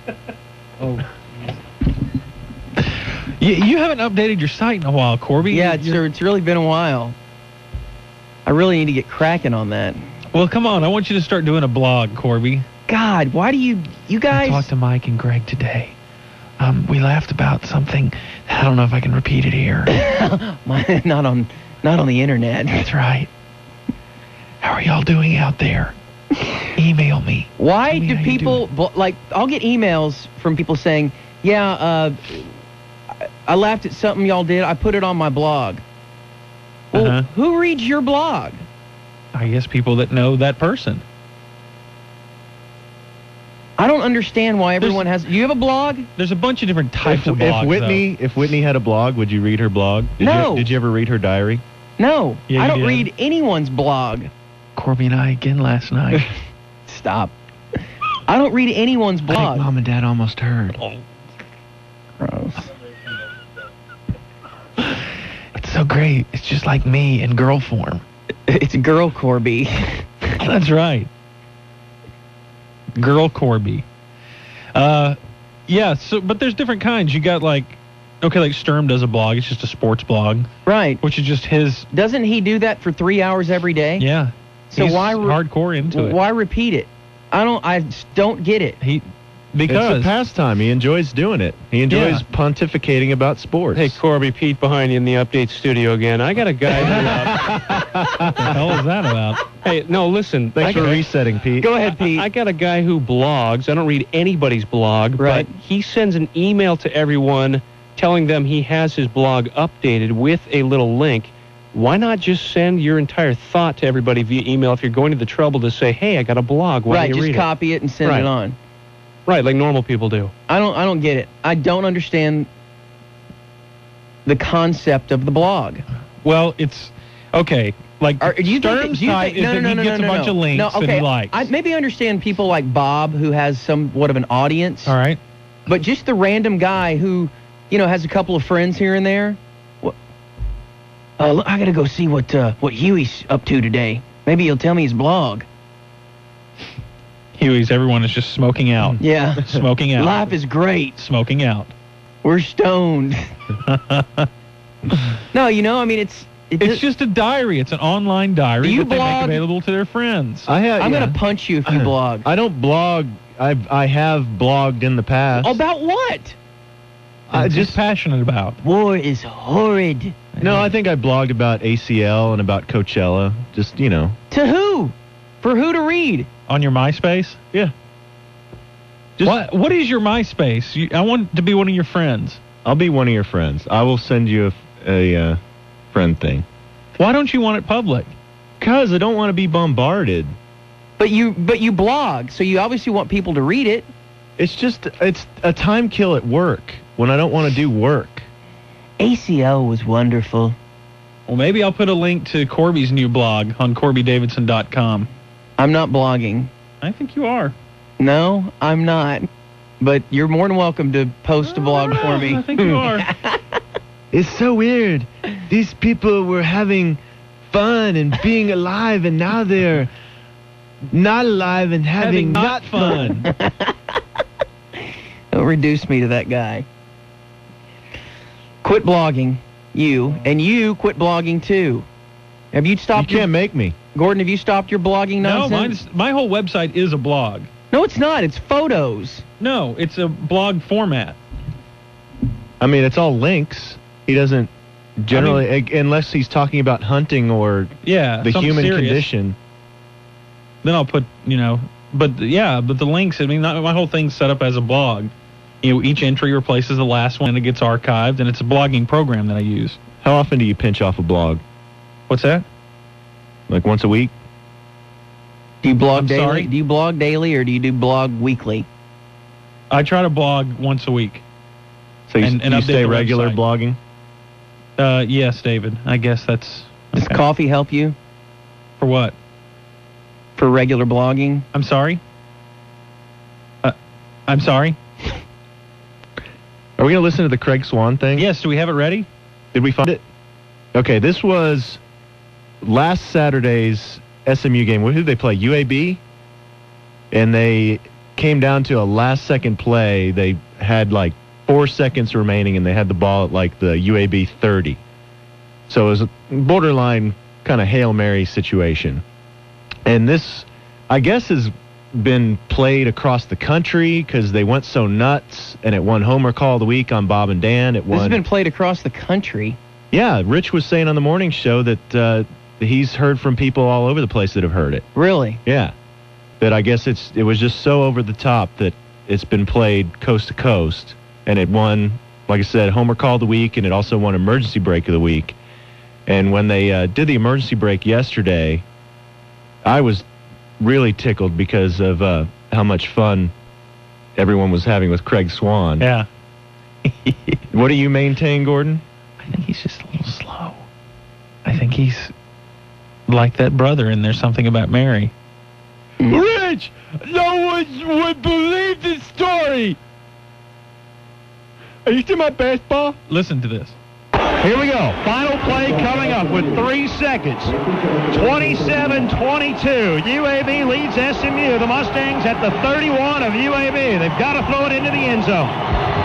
oh. You, you haven't updated your site in a while, Corby. Yeah, it's, it's really been a while. I really need to get cracking on that. Well, come on. I want you to start doing a blog, Corby. God, why do you, you I guys? talked to Mike and Greg today. Um, we laughed about something. I don't know if I can repeat it here. My, not on, not on the internet. That's right. How are y'all doing out there? Email me. Why Tell me do how you people bl- like? I'll get emails from people saying, "Yeah, uh, I- I laughed at something y'all did. I put it on my blog." Well, Uh-huh. who reads your blog? I guess people that know that person. I don't understand why everyone has. You have a blog? There's a bunch of different types If, of if blogs. Whitney, if Whitney had a blog, would you read her blog? Did No. You, did you ever read her diary? No, Yeah, I you don't did. read anyone's blog. though. Corby and I again last night. Stop. I don't read anyone's I think blog. mom and dad almost heard. Gross. It's so great. It's just like me in girl form. It's girl Corby. That's right. Girl Corby. Uh, yeah. So, but there's different kinds. You got like, okay, like Sturm does a blog. It's just a sports blog, right. which is just his. Doesn't he do that for three hours every day? Yeah. So He's why re- hardcore into it? Why repeat it? I don't. I just don't get it. He it's because a pastime. He enjoys doing it. He enjoys Yeah. pontificating about sports. Hey, Corby, Pete behind you in the update studio again. I got a guy. what the hell is that about? hey, no, listen. I thanks for got- resetting, Pete. Go ahead, Pete. I, I got a guy who blogs. I don't read anybody's blog, Right. but he sends an email to everyone telling them he has his blog updated with a little link. Why not just send your entire thought to everybody via email if you're going to the trouble to say, "Hey, I got a blog. Why right. don't you Just read copy it and send Right. it on. it?" Right, like normal people do. I don't. I don't get it. I don't understand the concept of the blog. Well, it's okay. Like Are, do you Sturm's think, do you type think, no, is no, that no, he no, gets no, a bunch no. of links no, okay. that he likes. I maybe understand people like Bob who has somewhat of an audience. All right. But just the random guy who, you know, has a couple of friends here and there. What? Uh, look, I gotta go see what uh, what Huey's up to today. Maybe he'll tell me his blog. Huey's everyone is just smoking out, Yeah. smoking out, Life is great. smoking out. We're stoned. no, you know, I mean, it's. It It's just, just a diary. It's an online diary Do you that they make blog? available to their friends. I have. I'm yeah. gonna punch you if you blog. I don't blog. I I have blogged in the past. About what? I just passionate about. War is horrid. no. I think I blogged about ACL and about Coachella. Just you know, To who? For who to read? On your MySpace? yeah. Just what What is your MySpace? You, I want to be one of your friends. I'll be one of your friends. I will send you a, a uh, friend thing. Why don't you want it public? Cause I don't want to be bombarded. But you, but you blog, so you obviously want people to read it. It's just it's a time kill at work when I don't want to do work. ACL was wonderful. Well, maybe I'll put a link to Corby's new blog on CorbyDavidson.com. I'm not blogging. I think you are. No, I'm not. But you're more than welcome to post a blog for Oh, I me. think you are. It's so weird. These people were having fun and being alive, and now they're not alive and Having not fun. Don't reduce me to that guy. Quit blogging, you, and you quit blogging too. Have you You stopped? can't Your, make me. Gordon, have you stopped your blogging no, nonsense? mine's, my whole website is a blog. No, it's not. It's photos. No, it's a blog format. I mean, it's all links. He doesn't generally, ag- unless he's talking about hunting or Yeah, the something human serious. condition. Then I'll put, you know, but yeah, but the links. I mean, not, my whole thing's set up as a blog. You know, each entry replaces the last one, and it gets archived, and it's a blogging program that I use. How often do you pinch off a blog? What's that? Like once a week? Do you blog I'm daily? sorry? Do you blog daily or do you do blog weekly? I try to blog once a week. So you, And- and you update stay the regular website. blogging? Uh, yes, David. I guess that's Does coffee help you for what? for regular blogging? I'm sorry. Uh, I'm sorry. Are we going to listen to the Craig Swan thing? Yes, do we have it ready? Did we find it? Okay, this was last Saturday's SMU game. Who did they play? UAB? And they came down to a last second play. They had like four seconds remaining and they had the ball at like the UAB 30. So it was a borderline kind of Hail Mary situation. And this, I guess, has been played across the country because they went so nuts and it won Homer Call of the Week on Bob and Dan. It This won. has been played across the country. Yeah, Rich was saying on the morning show that uh, he's heard from people all over the place that have heard it. Really? Yeah, that I guess it's it was just so over the top that it's been played coast to coast, and it won. Like I said, Homer Call of the Week, and it also won Emergency Break of the Week. And when they uh, did the emergency break yesterday, I was really tickled because of uh, how much fun everyone was having with Craig Swan. Yeah. what do you maintain, Gordon? I think he's just a little slow. I think he's like that brother, and there's something about Mary. Mm-hmm. Rich, no one would believe this story. Are you still my baseball? Listen to this. Here we go. Final play coming up with three seconds. 27 22. UAB leads SMU. The Mustangs at the 31 of UAB. They've got to throw it into the end zone.